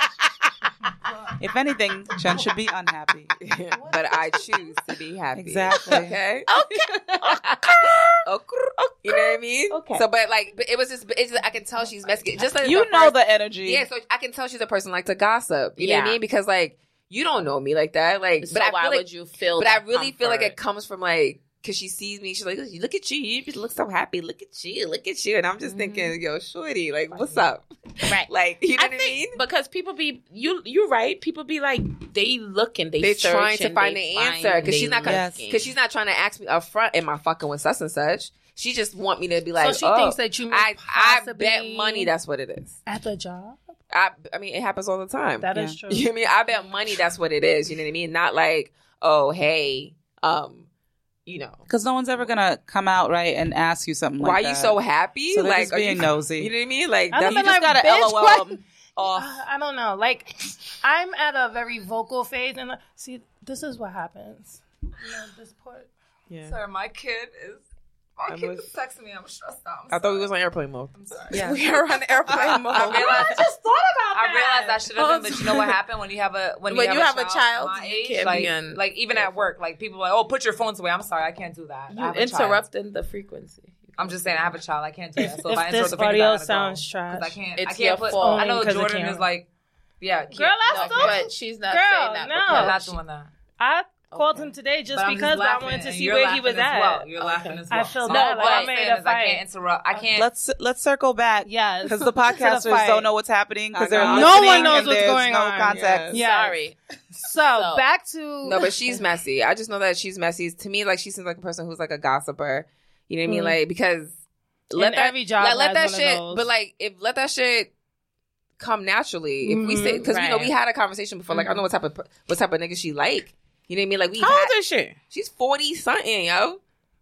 If anything, Jen should be unhappy. but I choose to be happy. Exactly. Okay. Okay. You know what I mean? Okay. So, but like, but it was just, but it's just I can tell she's messy. Just like You the know first- the energy. yeah. So I can tell she's a person like to gossip. You know what I Yeah. mean? Because like, you don't know me like that. Like, So but I why feel like, would you feel? but I that really feel like it comfort? comes from like. Cause she sees me, she's like, "Look at you! You just look so happy. Look at you! Look at you!" And I'm Mm-hmm. just thinking, "Yo, shorty, like, what's up? right. Like, you know I what I think mean? because people be you you're right. People be like they looking, they They're search trying to and find they the answer, 'cause they she's not gonna- looking. Because she's not trying to ask me up front, "Am I fucking with such and such?" She just want me to be like, so she "Oh, thinks that you may I I possibly bet money that's what it is. at the job. I I mean it happens all the time. That is true. you know what I mean I bet money that's what it is. You know what I mean? Not like oh hey um you know Because no one's ever gonna come out right and ask you something. why like are you that. so happy? So they're like just are being you, nosy. you know what I mean? Like I that's don't you been just like, gotta "Bitch, LOL what?" them off. I don't know. Like, I'm at a very vocal phase, and like, see, this is what happens. You know, this part. Sorry, my kid is. My I'm kid with- is texting me. I'm stressed out. I'm I thought we sorry. was on airplane mode. I'm sorry. Yeah. we are on airplane mode. I realized. I just thought that. about I realized I should have been, but you know what happened when you have a when, When you, you have, have a child, child, my you age, can't like, be on- like even at work, like people are like, oh, put your phones away. I'm sorry, I can't do that. I you have a child. interrupting the frequency. I'm just saying, I have a child. I can't do that. So if, I if interrupt this the fingers, audio I gotta sounds go. 'Cause I trash, can't. I It's your can't put. fault. I know Only 'cause of Jordan camera. is like, yeah, Girl, I no, still- but she's not Girl, saying that. no. because I'm not doing that. I called him today just But I'm because I laughing, wanted to and see you're where he laughing was as at. Well. You're laughing as well. I feel so bad, What like, I I'm made saying a is I fight. can't interrupt. I can't. Let's let's circle back. Yes, Because the It's a podcasters fight. don't know what's happening because they're I know. No listening one knows and what's there's going no on. context. Yes. Sorry. So, So- back to No, but she's messy. I just know that she's messy. To me, like she seems like a person who's like a gossiper. You know what I mean? Mm. Like because And let that every job like, let that has one of shit. those. But like if let that shit come naturally. If we Mhm, say because you know Mm-hmm. right. we had a conversation before. Like I know what type of what type of nigga she like. You You know what I mean? Like we How old had, is she? she's forty something, yo.